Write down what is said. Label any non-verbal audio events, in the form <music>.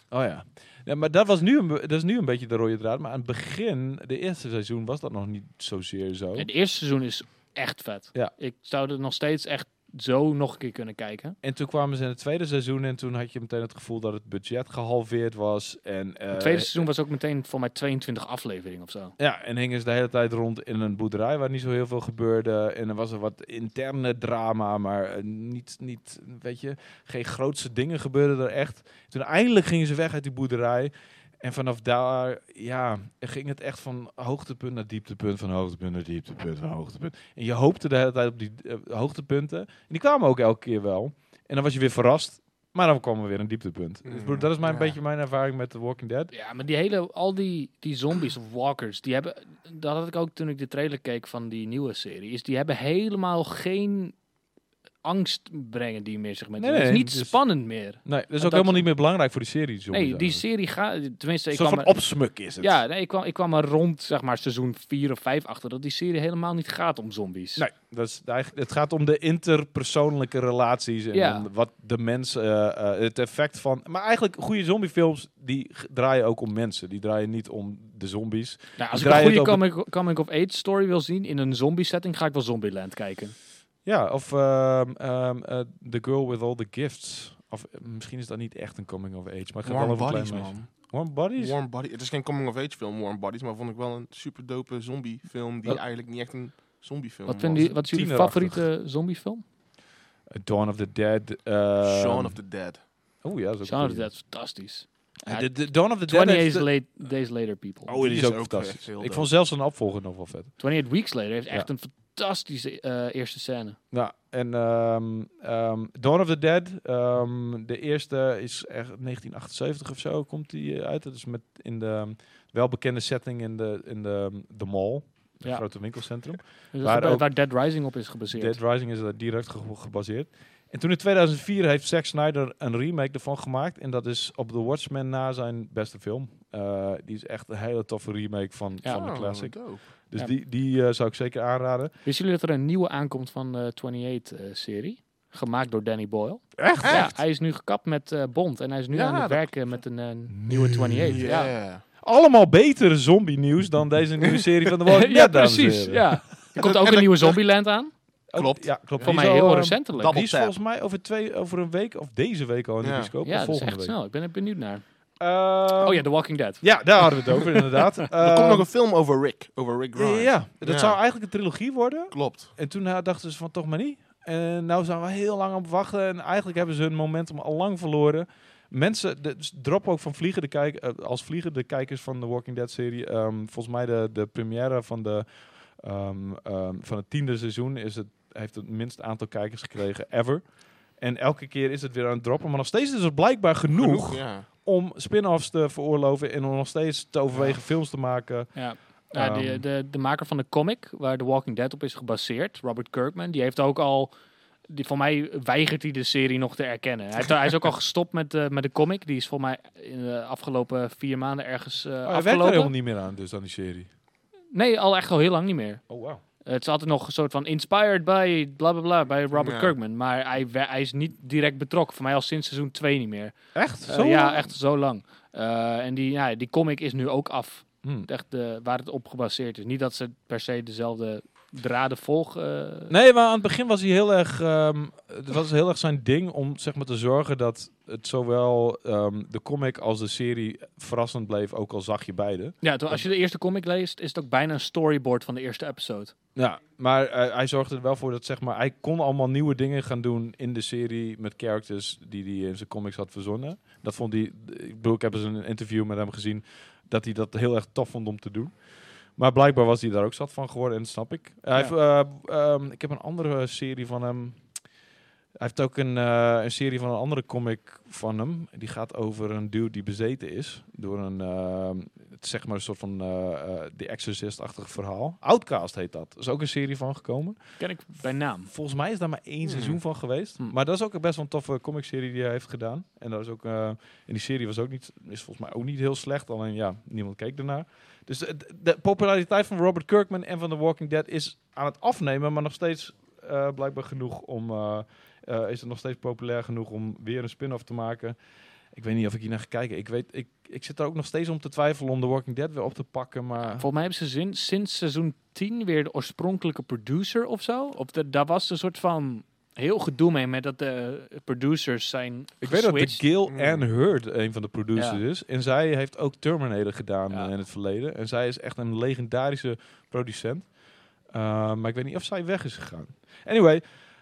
Oh ja. Ja, maar dat, was nu een, be- dat is nu een beetje de rode draad. Maar aan het begin, de eerste seizoen, was dat nog niet zozeer zo. Het eerste seizoen is echt vet. Oh. Ja. Ik zou er nog steeds echt zo nog een keer kunnen kijken. En toen kwamen ze in het tweede seizoen en toen had je meteen het gevoel dat het budget gehalveerd was. En, eh, Het tweede seizoen was ook meteen voor mij 22 afleveringen of zo. Ja, en hingen ze de hele tijd rond in een boerderij waar niet zo heel veel gebeurde. En er was er wat interne drama, maar eh, niet, niet, weet je, geen grootse dingen gebeurden er echt. Toen eindelijk gingen ze weg uit die boerderij. En vanaf daar, ja, ging het echt van hoogtepunt naar dieptepunt, van hoogtepunt naar dieptepunt, van hoogtepunt. En je hoopte de hele tijd op die eh, hoogtepunten. En die kwamen ook elke keer wel. En dan was je weer verrast, maar dan kwam er weer een dieptepunt. Dus ik bedoel, dat is mijn, Ja. beetje mijn ervaring met The Walking Dead. Ja, maar die hele, al die, die zombies <clears throat> of walkers, die hebben, dat had ik ook toen ik de trailer keek van die nieuwe serie, is die hebben helemaal geen angst brengen die meer zich met. Nee, het is nee, niet dus- spannend meer. Nee, dat is ook dat- helemaal niet meer belangrijk voor die serie. die zombies Nee, die eigenlijk. serie gaat, tenminste, Een ik soort kwam, van er, opsmuk is het. ja, nee, ik, kwam, ik kwam er rond, zeg maar, seizoen 4 of 5 achter, dat die serie helemaal niet gaat om zombies. Nee, dat is, eigenlijk- het gaat om de interpersoonlijke relaties en Ja. om wat de mens, eh, eh, het effect van... Maar eigenlijk, goede zombiefilms, die g- draaien ook om mensen. Die draaien niet om de zombies. Nou, als Die ik een draaien goede het coming, coming of age story wil zien in een zombie setting, ga ik wel Zombieland kijken. Ja, of ehm, ehm, eh, The Girl With All The Gifts. Of eh, misschien is dat niet echt een coming-of-age, maar het gaat wel Warm over een Bodies, klein meisje. man. Warm Bodies? Warm Bodies. Het is geen coming-of-age film, Warm Bodies, maar vond ik wel een super dope zombiefilm die Wat- eigenlijk niet echt een zombiefilm Wat, was. vinden jullie, wat is jullie tienerachtig. favoriete zombiefilm? Eh, Dawn of the Dead. ehm, Shaun of the Dead. Oeh, ja, dat is ook Shaun een of goeie. the Dead is fantastisch. Eh, de- de Dawn of the Dead 28 heeft days, de- late- days Later People. Oh, die is ook eh, fantastisch. heel Ik dope. vond zelfs een opvolger nog wel vet. 28 Weeks Later heeft echt Ja. een fantastische eh, eerste scène. Ja, en ehm, ehm, Dawn of the Dead, ehm, de eerste is echt 1978 of zo, komt die eh, uit. Dat is met in de ehm, welbekende setting in de, in de, de mall, het Ja. grote winkelcentrum. Dus Waar waar, ook- waar Dead Rising op is gebaseerd. Dead Rising is daar direct ge- gebaseerd. En toen in 2004 heeft Zack Snyder een remake ervan gemaakt. En dat is op The Watchmen na zijn beste film. Eh, die is echt een hele toffe remake van, Ja. van de Oh, classic. dope. Dus Ja. die, die eh, zou ik zeker aanraden. Wisten jullie dat er een nieuwe aankomt van eh, de 28-serie? Gemaakt door Danny Boyle. Echt? Ja, hij is nu gekapt met eh, Bond en hij is nu Ja, aan het dat- werken met een eh, nieuwe 28. Ja, Yeah. Allemaal betere zombie nieuws dan deze <laughs> nieuwe serie van The Walking Dead. ja dames en precies. heren. Ja. Er komt En ook een dat- nieuwe dat- Zombieland aan. Ook- Klopt. Ja, klopt. Voor Die mij is al, heel ehm, recentelijk. Double Die is tap. volgens mij over, twee, over een week of deze week al in de Ja. bioscoop. Ja, of dat is volgende echt snel. Ik ben er benieuwd naar. week. Ehm, Oh ja, The Walking Dead. ja, daar hadden we het over inderdaad. <laughs> Er komt nog een film over Rick. Over Rick Grimes. Ehm, Ja, dat Ja. zou eigenlijk een trilogie worden. Klopt. En toen eh, dachten ze van toch maar niet. En nou zijn we heel lang op wachten. En eigenlijk hebben ze hun momentum al lang verloren. Mensen, de dus drop ook van vliegen de kijk, eh, als vliegen de kijkers van de Walking Dead serie. ehm, volgens mij de, de première van, de, ehm, ehm, van het tiende seizoen is het, heeft het minst aantal kijkers gekregen ever. En elke keer is het weer aan het droppen. Maar nog steeds is het blijkbaar genoeg, ja. om spin-offs te veroorloven. En om nog steeds te overwegen films te maken. Ja. Ja, de, Ehm. de, de maker van de comic waar The Walking Dead op is gebaseerd, Robert Kirkman, die heeft ook al. Die, voor mij weigert hij de serie nog te erkennen. Hij, heeft- hij is ook <laughs> al gestopt met, de met de comic. Die is voor mij in de afgelopen vier maanden ergens eh Oh, hij werkt er afgelopen. helemaal niet meer aan, dus aan die serie. Nee, al echt al heel lang niet meer. Eh, Oh, wauw. Het is altijd nog een soort van inspired by bla bla bla bij Robert Ja. Kirkman. Maar hij, we- hij is niet direct betrokken. Voor mij al sinds seizoen 2 niet meer. Echt? Eh, Zo ja, lang? echt zo lang. Eh, en die, ja, die comic is nu ook af. Hmm. echt de, waar het op gebaseerd is. Niet dat ze per se dezelfde draden volgen. eh. Nee, maar aan het begin was hij heel erg. ehm, het was heel erg zijn ding om zeg maar, te zorgen dat het zowel ehm, de comic als de serie verrassend bleef, ook al zag je beide. Ja, terwijl als je de eerste comic leest, is het ook bijna een storyboard van de eerste episode. Ja, maar eh, hij zorgde er wel voor dat zeg maar, hij kon allemaal nieuwe dingen gaan doen in de serie met characters die hij in zijn comics had verzonnen. Dat vond hij. Ik bedoel, ik heb eens een interview met hem gezien dat hij dat heel erg tof vond om te doen. Maar blijkbaar was hij daar ook zat van geworden en dat snap ik. Hij Ja. heeft, eh, ehm, ik heb een andere serie van hem. Hij heeft ook een, eh, een serie van een andere comic van hem. Die gaat over een dude die bezeten is door een, eh, het is zeg maar een soort van eh, eh, The Exorcist-achtig verhaal. Outcast heet dat. Er is ook een serie van gekomen. Ken ik bij naam. Volgens mij is daar maar één Hmm. seizoen van geweest. Hmm. Maar dat is ook best wel een toffe comic-serie die hij heeft gedaan. En dat is ook, eh, en die serie was ook niet, is volgens mij ook niet heel slecht. Alleen ja, niemand keek ernaar. Dus de, de- de populariteit van Robert Kirkman en van The Walking Dead is aan het afnemen, maar nog steeds eh, blijkbaar genoeg om. eh, eh, is het nog steeds populair genoeg om weer een spin-off te maken? Ik weet niet of ik hier naar ga kijken. Ik, weet, ik, ik zit er ook nog steeds om te twijfelen om The Walking Dead weer op te pakken. Maar Volgens mij hebben ze zin, sinds seizoen 10 weer de oorspronkelijke producer of zo. Of de, daar was een soort van heel gedoe mee met dat de producers zijn Ik weet dat de geswitcht. Gil Mm. Ann Hurd een van de producers Ja. is. En zij heeft ook Terminator gedaan Ja. eh, in het verleden. En zij is echt een legendarische producent. Uh, maar ik weet niet of zij weg is gegaan. Anyway,